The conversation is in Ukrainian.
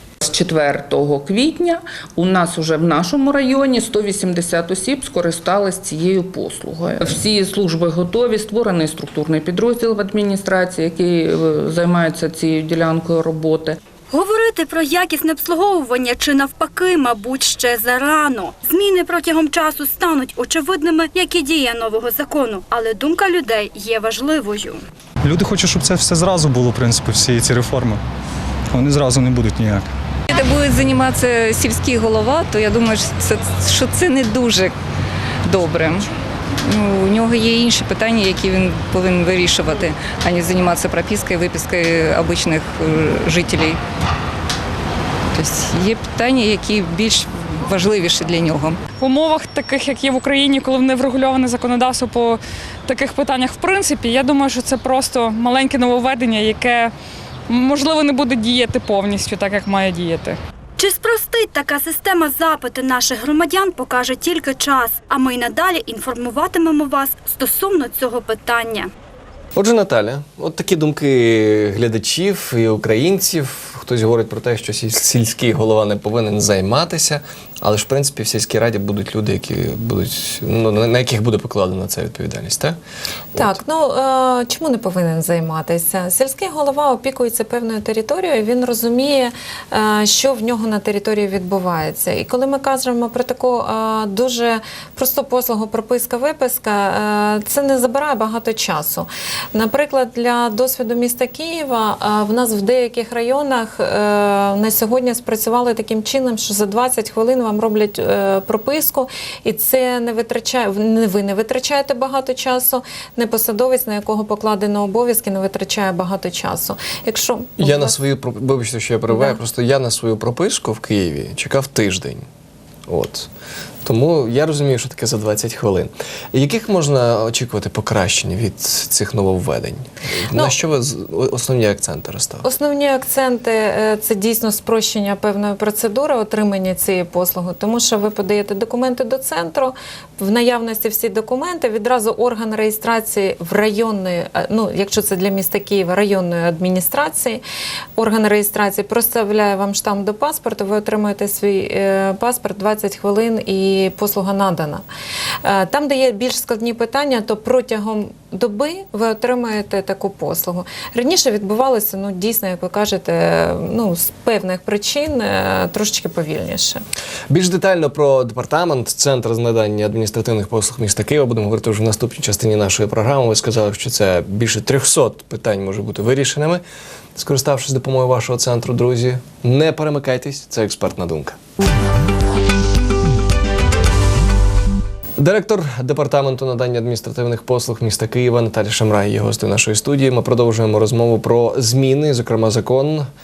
З 4 квітня у нас уже в нашому районі 180 осіб скористались цією послугою. Всі служби готові, створений структурний підрозділ в адміністрації, який е, займається цією ділянкою роботи. Говорити про якісне обслуговування чи навпаки, мабуть, ще зарано. Зміни протягом часу стануть очевидними, як і дія нового закону, але думка людей є важливою. Люди хочуть, щоб це все зразу було, в принципі, всі ці реформи. Вони зразу не будуть ніяк. Це буде займатися сільський голова, то я думаю, що це, що це не дуже добре. Ну, у нього є інші питання, які він повинен вирішувати, а не займатися пропискою, випискою обичних е, жителів. Тобто є питання, які більш важливіші для нього. в умовах, таких як є в Україні, коли не врегульоване законодавство по таких питаннях, в принципі, я думаю, що це просто маленьке нововведення, яке можливо не буде діяти повністю так, як має діяти. Чи спростить така система запити наших громадян, покаже тільки час. А ми й надалі інформуватимемо вас стосовно цього питання. Отже, Наталя, от такі думки глядачів і українців. Хтось говорить про те, що сіль- сільський голова не повинен займатися, але ж в принципі в сільській раді будуть люди, які будуть ну на яких буде покладена ця відповідальність, так? Так, ну е, чому не повинен займатися? Сільський голова опікується певною територією. Він розуміє, е, що в нього на території відбувається. І коли ми кажемо про таку е, дуже просту послугу прописка виписка, е, це не забирає багато часу. Наприклад, для досвіду міста Києва е, в нас в деяких районах е, на сьогодні спрацювали таким чином, що за 20 хвилин вам роблять е, прописку, і це не витрачає ви не витрачаєте багато часу, не посадовець, на якого покладено обов'язки, не витрачає багато часу. Якщо Я на свою вибачте, що я перебуваю, Да. просто я на свою прописку в Києві чекав тиждень. От. Тому я розумію, що таке за 20 хвилин. Яких можна очікувати покращень від цих нововведень? на Ну, що ви основні акценти розставили? Основні акценти е, це дійсно спрощення певної процедури отримання цієї послуги, тому що ви подаєте документи до центру, в наявності всі документи, відразу орган реєстрації в районної, е, ну якщо це для міста Києва, районної адміністрації, орган реєстрації проставляє вам штамп до паспорту, ви отримуєте свій е, паспорт 20 хвилин і послуга надана. Е, Там, де є більш складні питання, то протягом доби ви отримаєте таку послугу. Раніше відбувалося, ну дійсно, як ви кажете, ну з певних причин е, трошечки повільніше. Більш детально про департамент, центр з надання адміністративних послуг міста Києва будемо говорити вже в наступній частині нашої програми. Ви сказали, що це більше 300 питань може бути вирішеними. Скориставшись допомогою вашого центру, друзі, не перемикайтесь, це експертна думка. Директор департаменту надання адміністративних послуг міста Києва Наталя Шамрай є гостею нашої студії. Ми продовжуємо розмову про зміни, зокрема закон